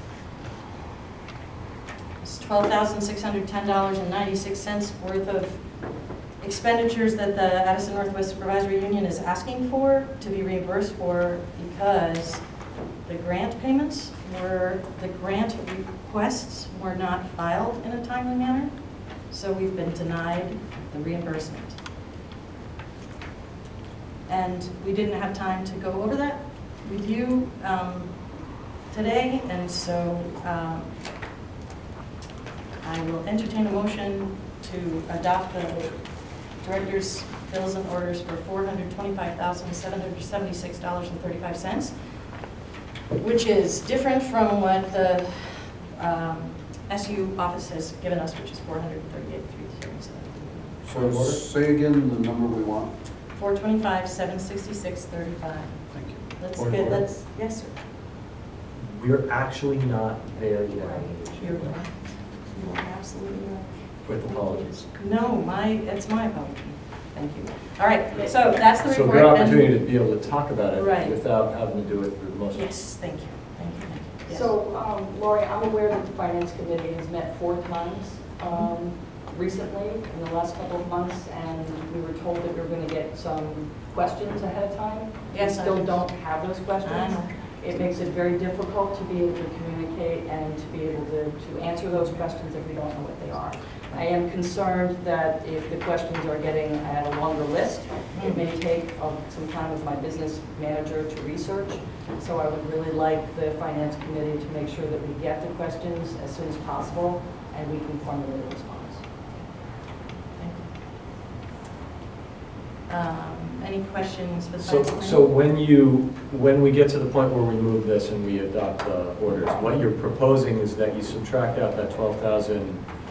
$12,610.96 worth of expenditures that the Addison Northwest Supervisory Union is asking for to be reimbursed for because the grant payments were, the grant requests were not filed in a timely manner, so we've been denied the reimbursement. And we didn't have time to go over that with you um, today, and so um, I will entertain a motion to adopt the director's bills and orders for $425,776.35 which is different from what the um, SU office has given us, which is 438,337. So say again the number we want. 425, 766.35. Thank you. That's good, Point of order. that's, yes, sir. We're actually not there yet. You're right. You are absolutely right. With apologies. No, my, it's my apology. Thank you. All right, so that's the So report. good and- opportunity to be able to talk about Right. it without having to do it through the motion. Yes, thank you, thank you, thank you. Yes. So, um, Lori, I'm aware that the finance committee has met four times um, recently, in the last couple of months, and we were told that we were going to get some questions ahead of time. Yes, We I still know. don't have those I questions. know. It makes it very difficult to be able to communicate and to be able to, to answer those questions if we don't know what they are. I am concerned that if the questions are getting at a longer list, it may take um, some time with my business manager to research. So I would really like the finance committee to make sure that we get the questions as soon as possible and we can formulate a response. Thank you. Um, Any questions for the So, finance committee? so when you, when we get to the point where we move this and we adopt the orders, what you're proposing is that you subtract out that twelve thousand